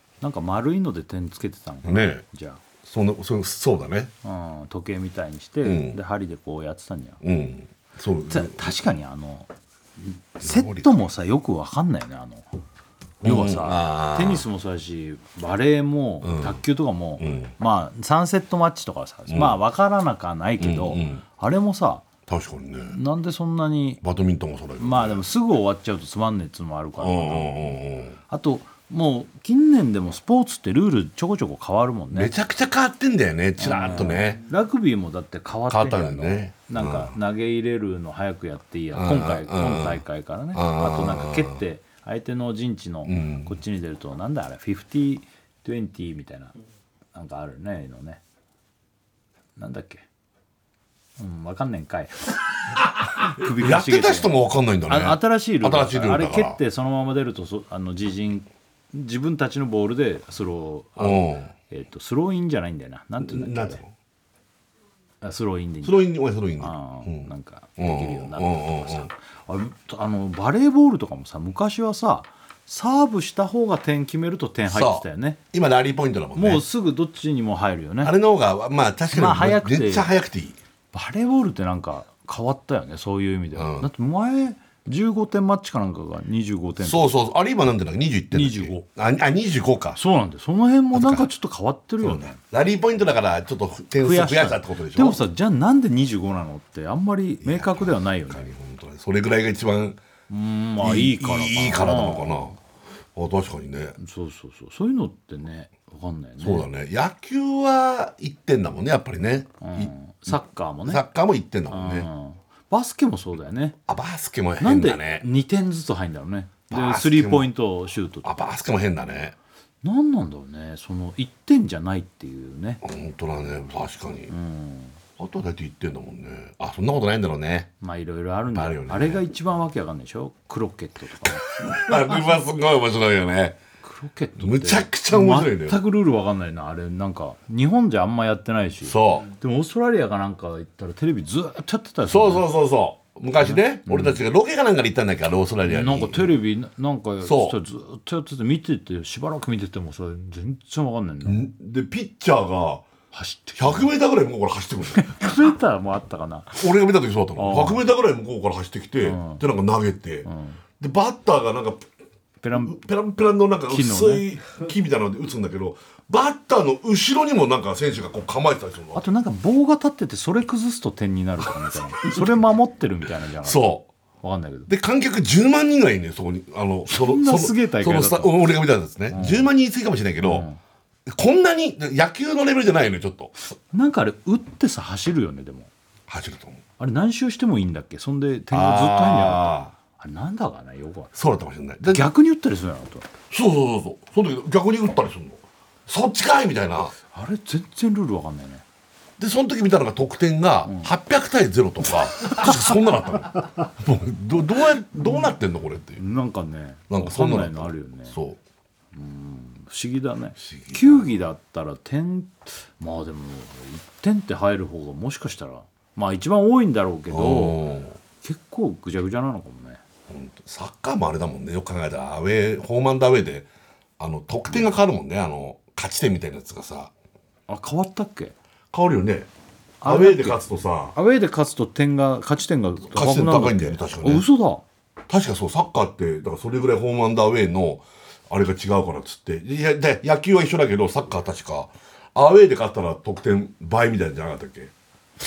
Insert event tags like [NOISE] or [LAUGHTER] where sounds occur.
なんか丸いので点つけてたのかな、ねえじゃそのそそうだねあ、うん、時計みたいにして、んで針でこうやってたんじゃんうんそうたう確かにあのセットもさよくわかんないよねあの要はうんさあ、ーテニスもそうだしバレーも、卓球とかも、んまあ3セットマッチとかはさ、まあ分からなくはないけど、うんうんあれもさ確かにねなんでそんなにバドミントンもそうだけどまあでもすぐ終わっちゃうとつまんねえっつうのもあるかうら、んうんうんうんあともう近年でもスポーツってルールちょこちょこ変わるもんめねちゃくちゃ変わってんだよねちらっとねラグビーもだって変わってる変わったよねなんか投げ入れるの早くやっていいや、今回うん今大会からね、うんあとなんか蹴って相手の陣地のこっちに出ると、なんだあれ50-20みたいななんかあるねのねなんだっけうんわかんねん [LAUGHS] かい首やってた人もも分かんないんだねあ新しいルール新しいルールだあかれ蹴らってそのまま出るとそあの自陣自分たちのボールでスローあ、うえー、とスローインじゃないんだよななんていうんんだなっんけつあうれのあスローインでいいんスだロよーインにおいスローインにあーなんかでうんきるようになったとかさあれとあのバレーボールとかもさ昔はさサーブした方が点決めると点入ってたよね今ラリーポイントだもんねもうすぐどっちにも入るよねあれの方がまあ確まあか早くにてめっちゃ早くていいバレーボールってなんか変わったよねそういう意味では、うんだって前15点マッチかなんかが25点そうそうそうあれ今なんていうの21点25だっけああ25かそうなんでその辺もなんかちょっと変わってるよねラリーポイントだからちょっと点数増増ややしたしたってことでしょもさじゃあなんで25なのってあんまり明確ではないよ確ねかに本当にそれぐらいが一番うんまあいいからかないいからなのかなあ確かにねそうそうそうそういうのってね分かんないよねそうだね野球は1点だもんねやっぱりね、いサッカーもねサッカーも1点だもんね、うんバスケもそうだよねあバスケもなん変でだね2点ずつ入るんだろうねでバスケもスリーポイントシュートあバスケも変だね何なんだろうねその1点じゃないっていうね本当だね確かに、あとは大体1点だもんねあそんなことないんだろうね [LAUGHS] まあいろいろあるんだあるけよどねあれが一番わけわかんないでしょクロケットと [LAUGHS] かあれはすごい面白いよねクロケットってむちゃくちゃ面白いね全くルールわかんないなあれなんか日本じゃあんまやってないしそうでもオーストラリアかなんか行ったらテレビずーっとやってたよそうそうそうそう昔ね、俺たちがロケかなんかで行ったんだっけあれオーストラリアになんかテレビななんかずそうーっとやってて見ててしばらく見ててもさ全然わかんないんだんでピッチャーが走ってきた 100m ぐらい向こうから走ってくるの100メーターもあったかな俺が見た時そうだったあの 100m ぐらい向こうから走ってきて、んでなんか投げて、でバッターがなんかペランペランペランのなんか木のね薄い木みたいなので打つんだけど、バッターの後ろにもなんか選手がこう構えてたりするあのとなんか棒が立っててそれ崩すと点になるとかみた [LAUGHS] いなそれ守ってるみたいなじゃんそうわかんないけどで観客10万人がいいねそこにあのそんなすげえ大会だそのったスタ俺が見たんですね、10万人言い過ぎかもしれないけど、こんなに野球のレベルじゃないのよちょっとなんかあれ打ってさ走るよねでも走ると思うあれ何周してもいいんだっけそんで点がずっと入んじゃなかったあああれなんだかなよくわかんなそうだったかもしれないいで逆に打ったりするんやろとそうそうそうそうその時逆に打ったりするのそっちかいみたいなあれ全然ルールわかんないねでその時見たのが得点が800対0と [LAUGHS] か、確かそんなのあったのもうどどうやどうなってんのこれっていう、なんかねなんかそんなわかんったないのあるよね不そう思議だ思ね議だ球技だったら点まあでも1点って入る方がもしかしたらまあ一番多いんだろうけどうん結構ぐちゃぐちゃなのかもね本当サッカーもあれだもんねよく考えたらアウェーホーマンダウェーであの得点が変わるもんねあの勝ち点みたいなやつがさあ変わったっけ変わるよねアアウウェェーーでで勝勝つとさアウェーで勝つと点が勝ち点が高くなる勝ち点高いんだよね確かねあ嘘だ確かそうサッカーってだからそれぐらいホームアンダーウェイのあれが違うからっつっていやで野球は一緒だけどサッカーは確かアウェーで勝ったら得点倍みたいなんじゃなかったっけ